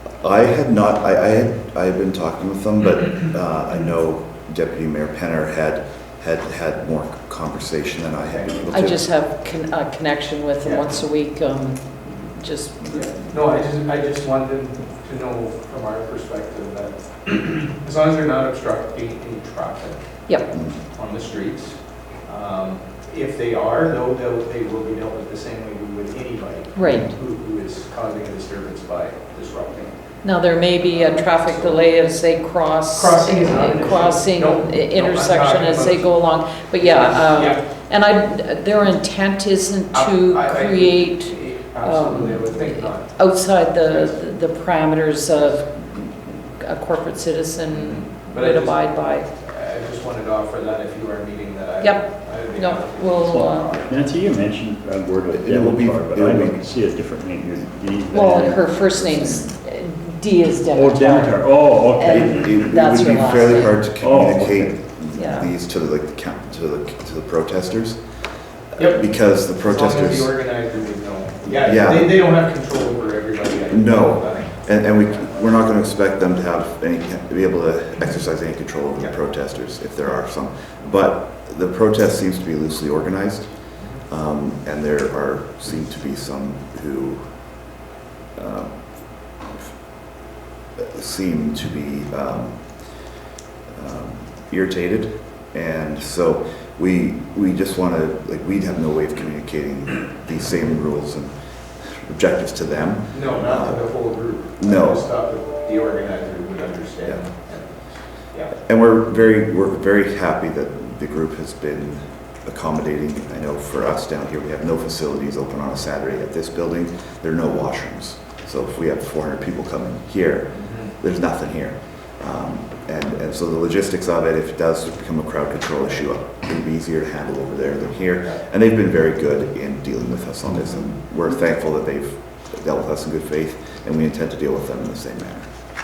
I had not, I, I had, I had been talking with them, but, Mm-hmm. uh, I know Deputy Mayor Penner had, had, had more conversation than I had been able to. I just have con- a connection with him Yeah. once a week, um, just, No, I just, I just want them to know from our perspective that as long as they're not obstructing any traffic yep, Mm. on the streets, um, if they are, though, they'll, they will be dealt with the same way we would anybody right. who, who is causing a disturbance by disrupting. Now, there may be a traffic delay as they cross. Crossing is not an issue. Crossing Nope, nope, I'm intersection talking as they about- go along, but yeah, um, Yeah, and I, their intent isn't I- I- to I- create um, Absolutely, I would think not. outside the, the parameters of a corporate citizen Mm-hmm. But I would just- abide by. I just wanted to offer that if you are meeting that I. Yep. I would be No, happy. we'll, uh, Nancy, you mentioned a word with It will be- Devonport, but it will I be- don't see a different name here. D- well, uh, her first name's, D is Oh, Demeter. Demeter, oh, okay. It- It it That's would be your last fairly name. hard to Oh, okay. communicate Yeah. these to the, like, the coun- to the, to the protesters. Yep. Because the As protesters, long as the organizer would know. Yeah. Yeah, they, they don't have control over everybody. I know No. that. and, and we, we're not gonna expect them to have any, to be able to exercise any control over the Yeah. protesters, if there are some. But the protest seems to be loosely organized, um, and there are, seem to be some who, um, seem to be, um, um, irritated. And so we, we just want to, like, we'd have no way of communicating these same rules and objectives to them. No, not to the whole group. No. I just thought that the organizer would understand. Yeah. And we're very, we're very happy that the group has been accommodating. I know for us down here, we have no facilities open on a Saturday at this building. There are no washrooms. So if we have 400 people coming here, Mm-hmm. there's nothing here. Um, and, and so the logistics of it, if it does become a crowd control issue, it'd be easier to handle over there than here. And they've been very good in dealing with us on this, and we're thankful that they've dealt with us in good faith, and we intend to deal with them in the same manner.